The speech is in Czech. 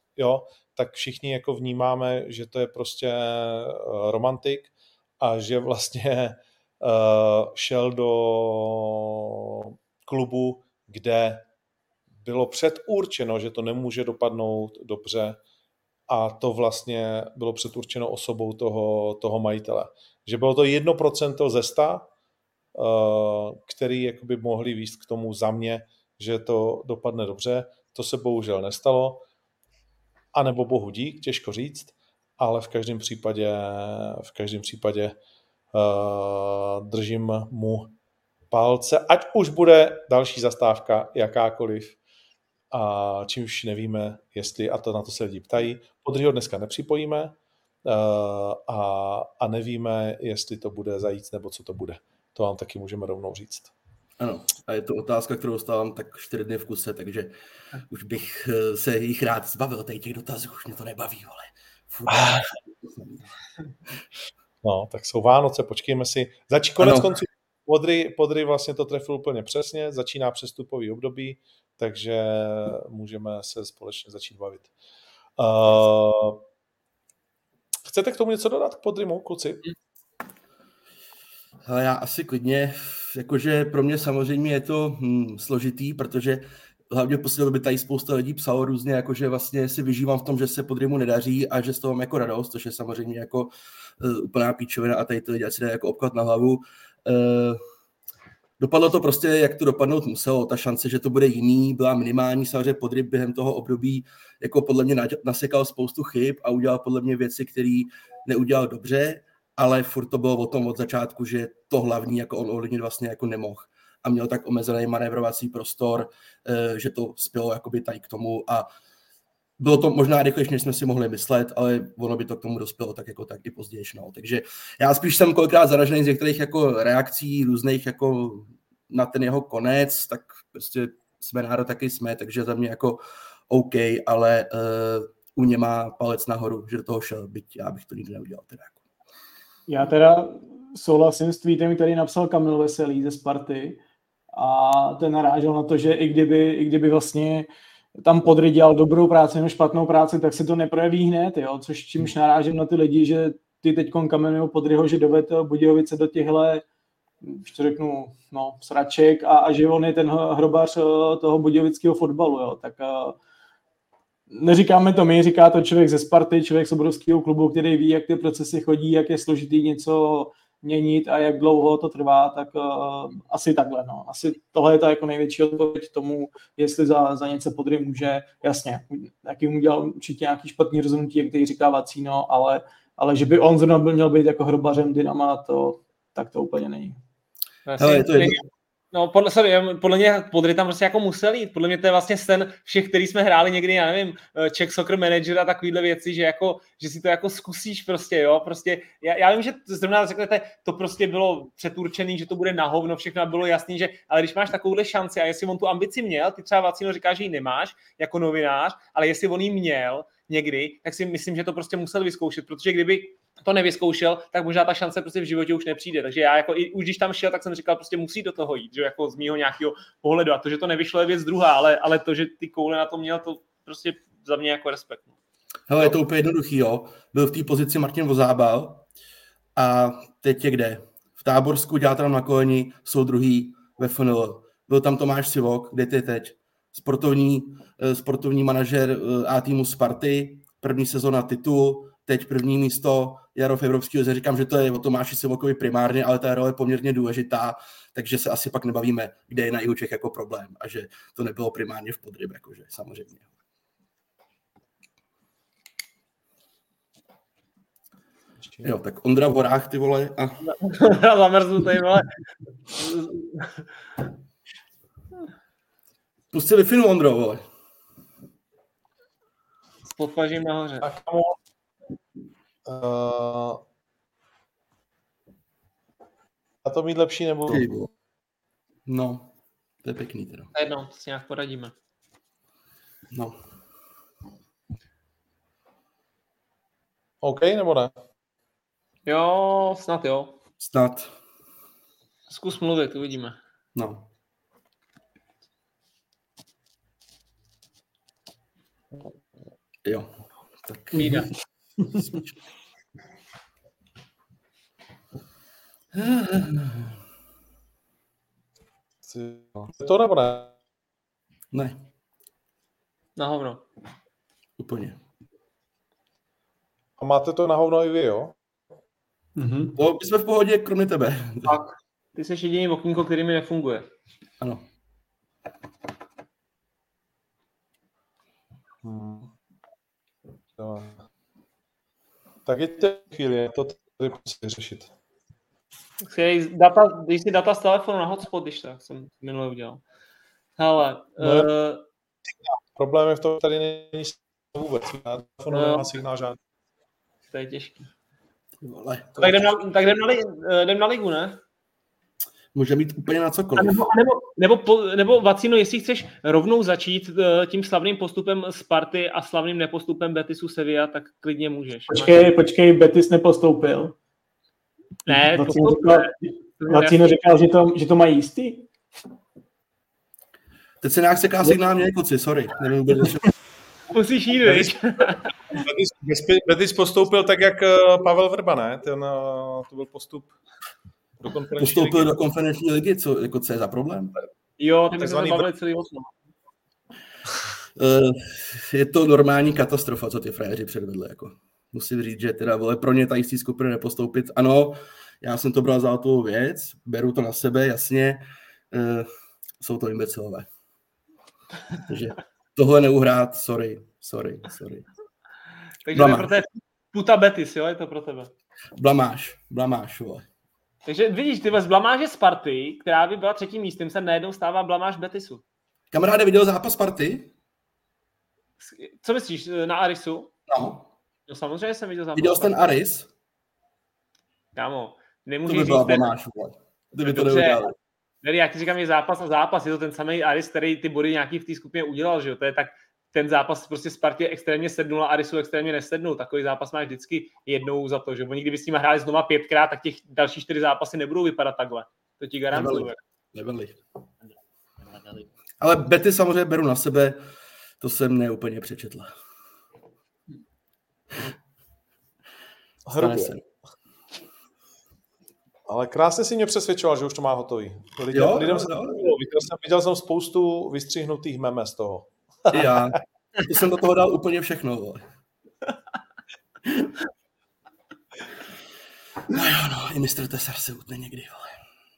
Jo, tak všichni jako vnímáme, že to je prostě uh, romantik a že vlastně uh, šel do klubu, kde bylo předurčeno, že to nemůže dopadnout dobře a to vlastně bylo předurčeno osobou toho, toho majitele. Že bylo to 1% ze 100, eh, který jakoby mohli výst k tomu za mě, že to dopadne dobře. To se bohužel nestalo, a nebo bohu dík, těžko říct, ale v každém případě, v každém případě uh, držím mu palce, ať už bude další zastávka jakákoliv, a čímž nevíme, jestli, a to na to se lidi ptají, Podryho dneska nepřipojíme uh, a, a nevíme, jestli to bude zajíc nebo co to bude. To vám taky můžeme rovnou říct. Ano, a je to otázka, kterou stávám tak čtyři dny v kuse, takže už bych eh, se jich rád zbavil, tady těch dotazů, už mě to nebaví, ale No, tak jsou Vánoce, počkejme si. Zač konec ano. konců Podry, Podry vlastně to trefil úplně přesně, začíná přestupový období, takže můžeme se společně začít bavit. Uh, chcete k tomu něco dodat k Podrymu, kluci? Já asi klidně, jakože pro mě samozřejmě je to hm, složitý, protože hlavně v poslední době tady spousta lidí psalo různě, jakože vlastně si vyžívám v tom, že se Podrymu nedaří a že z toho mám jako radost, což je samozřejmě jako uh, úplná píčovina a tady ty lidi si jako obklad na hlavu. Uh, Dopadlo to prostě, jak to dopadnout muselo. Ta šance, že to bude jiný, byla minimální. Samozřejmě podryb během toho období jako podle mě nasekal spoustu chyb a udělal podle mě věci, které neudělal dobře, ale furt to bylo o tom od začátku, že to hlavní jako on ovlivnit vlastně jako nemohl a měl tak omezený manévrovací prostor, eh, že to spělo jakoby tady k tomu a bylo to možná rychlejší, než jsme si mohli myslet, ale ono by to k tomu dospělo tak jako tak i později. No. Takže já spíš jsem kolikrát zaražený z některých jako reakcí různých jako na ten jeho konec, tak prostě jsme národ taky jsme, takže za mě jako OK, ale uh, u něj má palec nahoru, že do toho šel, byť já bych to nikdy neudělal. Teda jako. Já teda souhlasím s tweetem, který napsal Kamil Veselý ze Sparty a ten narážel na to, že i kdyby, i kdyby vlastně tam Podry dělal dobrou práci nebo špatnou práci, tak se to neprojeví hned, jo? což čímž narážím na ty lidi, že ty teď kamenují Podryho, že dovede Budějovice do těchto už to řeknu, no, sraček a, a že on je ten hrobař eh, toho budějovického fotbalu, jo, tak uh, neříkáme to my, říká to člověk ze Sparty, člověk z obrovského klubu, který ví, jak ty procesy chodí, jak je složitý něco měnit a jak dlouho to trvá, tak uh, asi takhle. No. Asi tohle je ta jako největší odpověď tomu, jestli za, za něco podry může, jasně, taky mu dělal určitě nějaký špatný rozhodnutí, jak který říká Vacíno, ale, ale že by on zrovna byl měl být jako hrobařem Dynama, to, tak to úplně není. Hele, je to jedno. No, podle, sorry, podle mě Podry tam prostě jako musel jít. Podle mě to je vlastně sen všech, který jsme hráli někdy, já nevím, eh, Czech Soccer Manager a takovýhle věci, že, jako, že si to jako zkusíš prostě, jo, prostě, já, já vím, že zrovna řeknete, to prostě bylo předurčený, že to bude na hovno, všechno bylo jasný, že, ale když máš takovouhle šanci a jestli on tu ambici měl, ty třeba Vacino říká, že ji nemáš jako novinář, ale jestli on ji měl někdy, tak si myslím, že to prostě musel vyzkoušet, protože kdyby to nevyzkoušel, tak možná ta šance prostě v životě už nepřijde. Takže já jako i už když tam šel, tak jsem říkal, prostě musí do toho jít, že jako z mýho nějakého pohledu. A to, že to nevyšlo, je věc druhá, ale, ale to, že ty koule na to měl, to prostě za mě jako respekt. No. Hele, je to úplně jednoduchý, jo. Byl v té pozici Martin Vozábal a teď je kde? V Táborsku dělá tam na koleni, jsou druhý ve FNL. Byl tam Tomáš Sivok, kde je teď? Sportovní, eh, sportovní manažer eh, A týmu Sparty, první sezona titul, teď první místo Jaro v Evropský Říkám, že to je o Tomáši Sivokovi primárně, ale ta role je poměrně důležitá, takže se asi pak nebavíme, kde je na jihu Čech jako problém a že to nebylo primárně v podryb, jakože samozřejmě. Jo, tak Ondra v horách, ty vole. A... Zamrznu tady, vole. Pusti wi Ondro, vole. Podpažím nahoře. Tak, Uh, a to mít lepší nebo... No, to je pěkný teda. Jednou, to si nějak poradíme. No. OK, nebo ne? Jo, snad jo. Snad. Zkus mluvit, uvidíme. No. Jo. Tak. Mída. Je to nebo ne? Ne, Na hovno. úplně. A máte to na hovno i vy, jo? Mhm. No, my jsme v pohodě, kromě tebe. Tak. Ty jsi jediný okýnko, který mi nefunguje. Ano. Hmm. Tak je to chvíli, to tady musí řešit. Chci data, když si data z telefonu na hotspot, když tak jsem minule udělal. Hele, No, uh, Problém je v tom, že tady není signál vůbec. Na telefonu No. nemá signál žádný. to je těžký. Vole, to Tak jdem na, tak jdem na, li, eh, jdem na ligu, ne? Může mít úplně na A cokoliv. nebo, a nebo, nebo, po, nebo Vacino, jestli chceš rovnou začít eh, tím slavným postupem Sparty a slavným nepostupem Betisu Sevilla, tak klidně můžeš. Počkej, počkej, Betis nepostoupil. Ne, Vacino to, říkal, Vacino říkal, že to, že to mají jistý. Teď se nějak seká signál mě, kluci, sorry. Nevím vůbec, musíš jít, viď? Betis, Betis postoupil tak, jak eh, Pavel Vrba, ne? Ten, eh, to byl postup do konferenční postoupil ligy. do konferenční ligy, co, jako, co je za problém? Jo, jsme Takzvaný se bavili celý osm. Uh, je to normální katastrofa, co ty frajeři předvedli. Jako. Musím říct, že teda vole, pro ně ta jistý skupiny nepostoupit. Ano, já jsem to bral za tu věc, beru to na sebe, jasně. Uh, jsou to imbecilové. Takže tohle neuhrát, sorry, sorry, sorry. Takže Blamáž. to je pro tebe puta Betis, jo, je to pro tebe. Blamáš, blamáš, vole. Takže vidíš, ty z blamáže Sparty, která by byla třetím místem, se najednou stává blamáž Betisu. Kamaráde, viděl zápas Sparty? Co myslíš, eh, na Arisu? No. No samozřejmě jsem viděl zápas. Viděl jsi ten Aris? Kámo, To nemůžeš by byla říct, vole. Kdyby to Dobře. neudělali. Neri, jak ti říkám, je zápas a zápas, je to ten samý Aris, který ty body nějaký v té skupině udělal, že jo? To je tak, ten zápas prostě Spartě extrémně sednul a Arisu extrémně nesednul. Takový zápas máš vždycky jednou za to, že oni kdyby s nimi hráli znova pětkrát, tak těch další čtyři zápasy nebudou vypadat takhle. To ti garantuju. Nevedli. Ale bety samozřejmě beru na sebe, to jsem neúplně přečetl. Hrubě. se. Ale krásně si mě přesvědčoval, že už to má hotový. Lidem, Jo, lidem jo, se to jo. líbilo. viděl, jsem, viděl jsem spoustu vystřihnutých meme z toho. I já. To jsem do toho dal úplně všechno. Vole. No jo, no, i mistr Tesar se utne někdy. Vole.